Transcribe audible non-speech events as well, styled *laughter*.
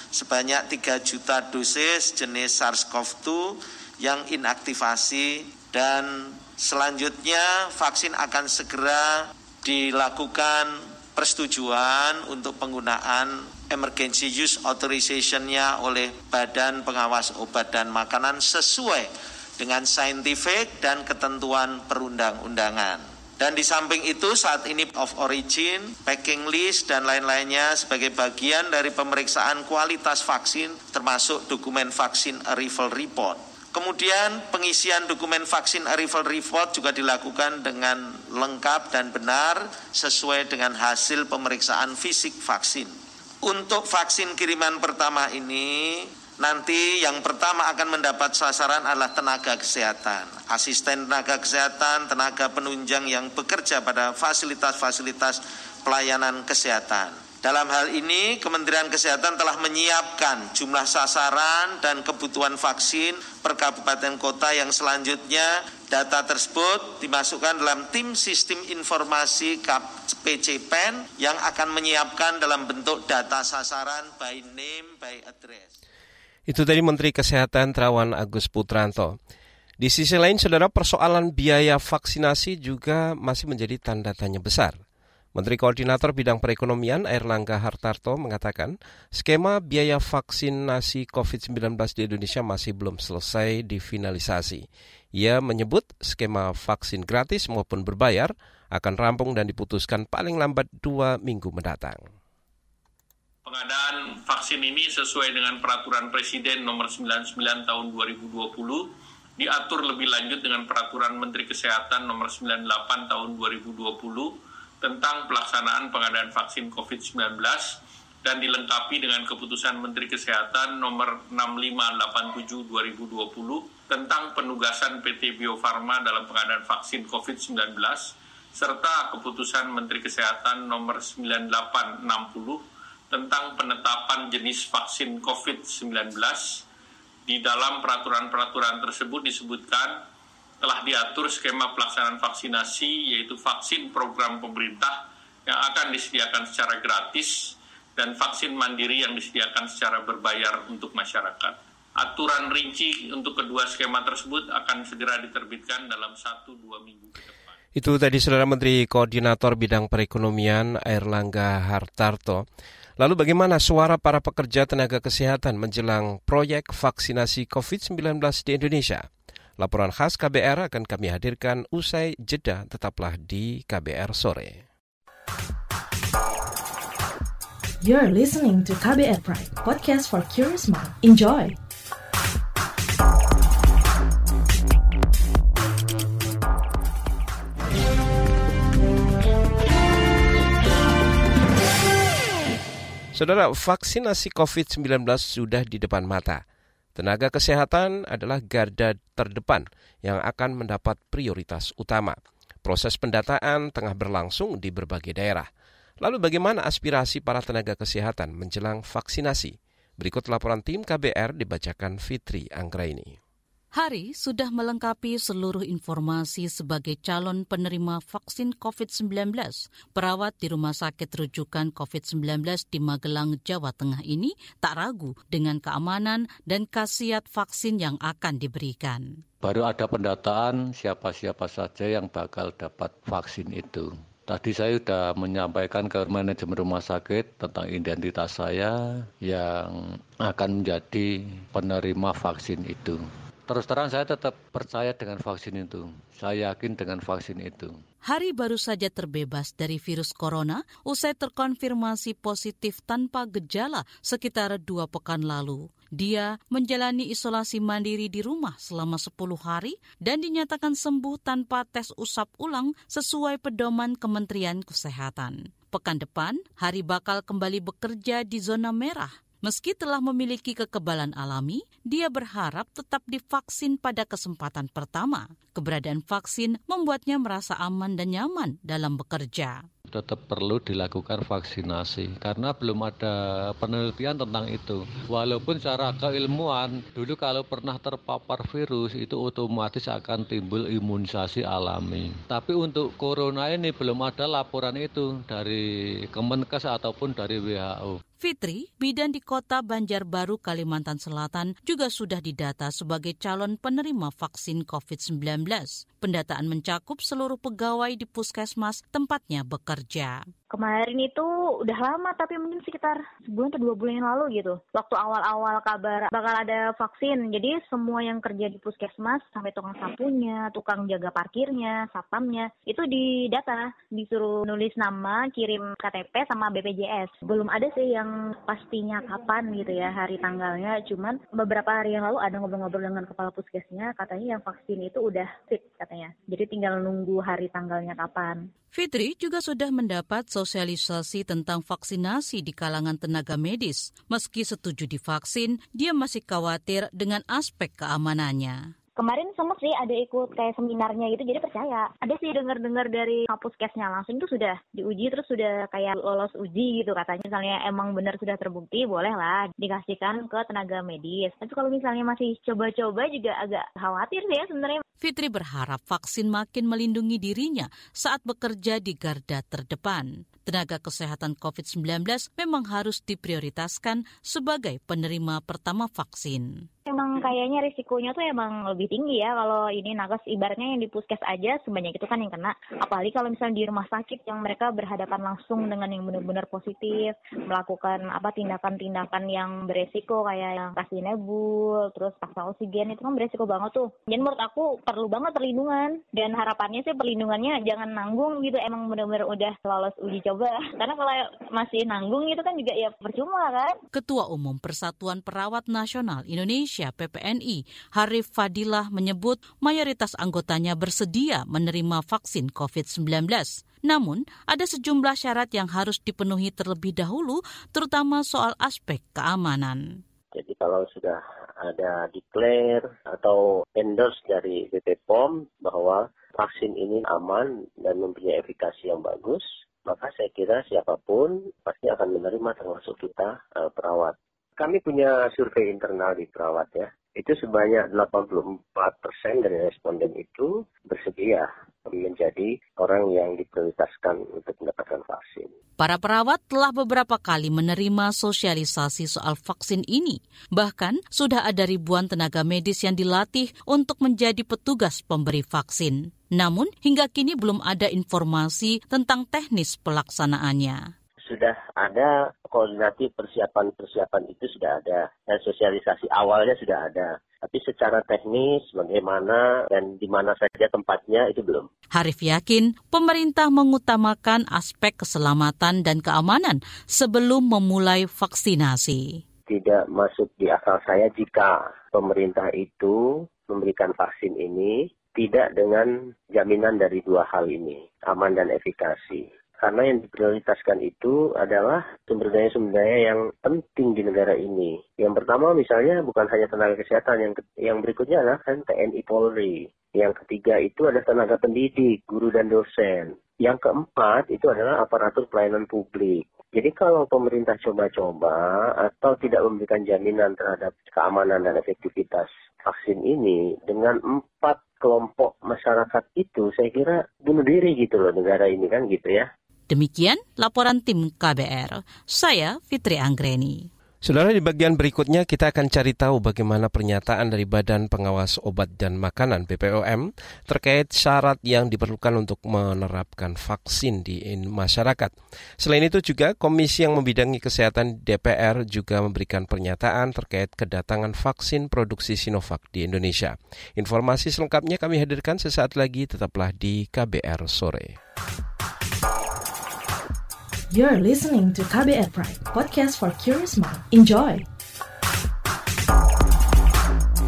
sebanyak 3 juta dosis jenis SARS-CoV-2 yang inaktivasi dan selanjutnya vaksin akan segera dilakukan persetujuan untuk penggunaan emergency use authorization-nya oleh Badan Pengawas Obat dan Makanan sesuai dengan saintifik dan ketentuan perundang-undangan. Dan di samping itu saat ini of origin, packing list dan lain-lainnya sebagai bagian dari pemeriksaan kualitas vaksin termasuk dokumen vaksin arrival report. Kemudian pengisian dokumen vaksin arrival report juga dilakukan dengan lengkap dan benar sesuai dengan hasil pemeriksaan fisik vaksin. Untuk vaksin kiriman pertama ini, nanti yang pertama akan mendapat sasaran adalah tenaga kesehatan, asisten tenaga kesehatan, tenaga penunjang yang bekerja pada fasilitas-fasilitas pelayanan kesehatan. Dalam hal ini, Kementerian Kesehatan telah menyiapkan jumlah sasaran dan kebutuhan vaksin per kabupaten kota yang selanjutnya data tersebut dimasukkan dalam tim sistem informasi PCPEN yang akan menyiapkan dalam bentuk data sasaran by name, by address. Itu tadi Menteri Kesehatan Terawan Agus Putranto. Di sisi lain, saudara, persoalan biaya vaksinasi juga masih menjadi tanda tanya besar. Menteri Koordinator Bidang Perekonomian Airlangga Hartarto mengatakan skema biaya vaksinasi COVID-19 di Indonesia masih belum selesai difinalisasi. Ia menyebut skema vaksin gratis maupun berbayar akan rampung dan diputuskan paling lambat dua minggu mendatang. Pengadaan vaksin ini sesuai dengan peraturan Presiden nomor 99 tahun 2020 diatur lebih lanjut dengan peraturan Menteri Kesehatan nomor 98 tahun 2020 tentang pelaksanaan pengadaan vaksin COVID-19 dan dilengkapi dengan keputusan Menteri Kesehatan nomor 6587 2020 tentang penugasan PT Bio Farma dalam pengadaan vaksin COVID-19 serta keputusan Menteri Kesehatan nomor 9860 tentang penetapan jenis vaksin COVID-19 di dalam peraturan-peraturan tersebut disebutkan telah diatur skema pelaksanaan vaksinasi yaitu vaksin program pemerintah yang akan disediakan secara gratis dan vaksin mandiri yang disediakan secara berbayar untuk masyarakat. Aturan rinci untuk kedua skema tersebut akan segera diterbitkan dalam satu dua minggu ke depan. Itu tadi Saudara Menteri Koordinator Bidang Perekonomian Airlangga Hartarto. Lalu bagaimana suara para pekerja tenaga kesehatan menjelang proyek vaksinasi COVID-19 di Indonesia? Laporan khas KBR akan kami hadirkan usai jeda tetaplah di KBR sore. You're listening to KBR Pride, podcast for curious mind. Enjoy. Saudara, vaksinasi COVID-19 sudah di depan mata. Tenaga kesehatan adalah garda terdepan yang akan mendapat prioritas utama. Proses pendataan tengah berlangsung di berbagai daerah. Lalu bagaimana aspirasi para tenaga kesehatan menjelang vaksinasi? Berikut laporan tim KBR dibacakan Fitri Anggraini. Hari sudah melengkapi seluruh informasi sebagai calon penerima vaksin COVID-19. Perawat di Rumah Sakit Rujukan COVID-19 di Magelang, Jawa Tengah ini tak ragu dengan keamanan dan khasiat vaksin yang akan diberikan. Baru ada pendataan siapa-siapa saja yang bakal dapat vaksin itu. Tadi saya sudah menyampaikan ke manajemen rumah sakit tentang identitas saya yang akan menjadi penerima vaksin itu. Terus terang saya tetap percaya dengan vaksin itu. Saya yakin dengan vaksin itu. Hari baru saja terbebas dari virus corona usai terkonfirmasi positif tanpa gejala sekitar dua pekan lalu. Dia menjalani isolasi mandiri di rumah selama 10 hari dan dinyatakan sembuh tanpa tes usap ulang sesuai pedoman Kementerian Kesehatan. Pekan depan, Hari bakal kembali bekerja di zona merah Meski telah memiliki kekebalan alami, dia berharap tetap divaksin pada kesempatan pertama. Keberadaan vaksin membuatnya merasa aman dan nyaman dalam bekerja tetap perlu dilakukan vaksinasi karena belum ada penelitian tentang itu. Walaupun secara keilmuan dulu kalau pernah terpapar virus itu otomatis akan timbul imunisasi alami. Tapi untuk corona ini belum ada laporan itu dari Kemenkes ataupun dari WHO. Fitri, bidan di kota Banjarbaru, Kalimantan Selatan juga sudah didata sebagai calon penerima vaksin COVID-19. Pendataan mencakup seluruh pegawai di puskesmas tempatnya bekerja. kerja. Kemarin itu udah lama tapi mungkin sekitar sebulan atau dua bulan yang lalu gitu. Waktu awal-awal kabar bakal ada vaksin. Jadi semua yang kerja di puskesmas sampai tukang sapunya, tukang jaga parkirnya, satpamnya itu didata, disuruh nulis nama, kirim KTP sama BPJS. Belum ada sih yang pastinya kapan gitu ya hari tanggalnya. Cuman beberapa hari yang lalu ada ngobrol-ngobrol dengan kepala puskesnya katanya yang vaksin itu udah fit katanya. Jadi tinggal nunggu hari tanggalnya kapan. Fitri juga sudah mendapat sosialisasi tentang vaksinasi di kalangan tenaga medis. Meski setuju divaksin, dia masih khawatir dengan aspek keamanannya. Kemarin sempat sih ada ikut kayak seminarnya gitu, jadi percaya. Ada sih dengar-dengar dari kampus langsung itu sudah diuji terus sudah kayak lolos uji gitu katanya. Misalnya emang benar sudah terbukti, boleh lah dikasihkan ke tenaga medis. Tapi kalau misalnya masih coba-coba juga agak khawatir sih ya sebenarnya. Fitri berharap vaksin makin melindungi dirinya saat bekerja di garda terdepan tenaga kesehatan COVID-19 memang harus diprioritaskan sebagai penerima pertama vaksin. Emang kayaknya risikonya tuh emang lebih tinggi ya kalau ini nakes ibaratnya yang di puskes aja sebanyak itu kan yang kena. Apalagi kalau misalnya di rumah sakit yang mereka berhadapan langsung dengan yang benar-benar positif, melakukan apa tindakan-tindakan yang beresiko kayak yang kasih nebul, terus paksa oksigen itu kan beresiko banget tuh. Jadi menurut aku perlu banget perlindungan dan harapannya sih perlindungannya jangan nanggung gitu emang benar-benar udah lolos uji coba. *laughs* Karena kalau masih nanggung itu kan juga ya percuma kan. Ketua Umum Persatuan Perawat Nasional Indonesia Indonesia PPNI, Harif Fadilah menyebut mayoritas anggotanya bersedia menerima vaksin COVID-19. Namun, ada sejumlah syarat yang harus dipenuhi terlebih dahulu, terutama soal aspek keamanan. Jadi kalau sudah ada declare atau endorse dari BP POM bahwa vaksin ini aman dan mempunyai efikasi yang bagus, maka saya kira siapa pun pasti akan menerima termasuk kita uh, perawat. Kami punya survei internal di perawat ya. Itu sebanyak 84 persen dari responden itu bersedia menjadi orang yang diprioritaskan untuk mendapatkan vaksin. Para perawat telah beberapa kali menerima sosialisasi soal vaksin ini. Bahkan sudah ada ribuan tenaga medis yang dilatih untuk menjadi petugas pemberi vaksin. Namun hingga kini belum ada informasi tentang teknis pelaksanaannya sudah ada koordinasi persiapan-persiapan itu sudah ada dan sosialisasi awalnya sudah ada. Tapi secara teknis bagaimana dan di mana saja tempatnya itu belum. Harif yakin pemerintah mengutamakan aspek keselamatan dan keamanan sebelum memulai vaksinasi. Tidak masuk di akal saya jika pemerintah itu memberikan vaksin ini tidak dengan jaminan dari dua hal ini, aman dan efikasi karena yang diprioritaskan itu adalah sumber daya-sumber daya yang penting di negara ini. Yang pertama misalnya bukan hanya tenaga kesehatan, yang yang berikutnya adalah kan TNI Polri. Yang ketiga itu ada tenaga pendidik, guru dan dosen. Yang keempat itu adalah aparatur pelayanan publik. Jadi kalau pemerintah coba-coba atau tidak memberikan jaminan terhadap keamanan dan efektivitas vaksin ini dengan empat kelompok masyarakat itu saya kira bunuh diri gitu loh negara ini kan gitu ya. Demikian laporan tim KBR. Saya Fitri Anggreni. Saudara, di bagian berikutnya kita akan cari tahu bagaimana pernyataan dari Badan Pengawas Obat dan Makanan BPOM terkait syarat yang diperlukan untuk menerapkan vaksin di masyarakat. Selain itu juga Komisi yang membidangi kesehatan DPR juga memberikan pernyataan terkait kedatangan vaksin produksi Sinovac di Indonesia. Informasi selengkapnya kami hadirkan sesaat lagi, tetaplah di KBR sore. You're listening to KBR Pride, podcast for curious mind. Enjoy!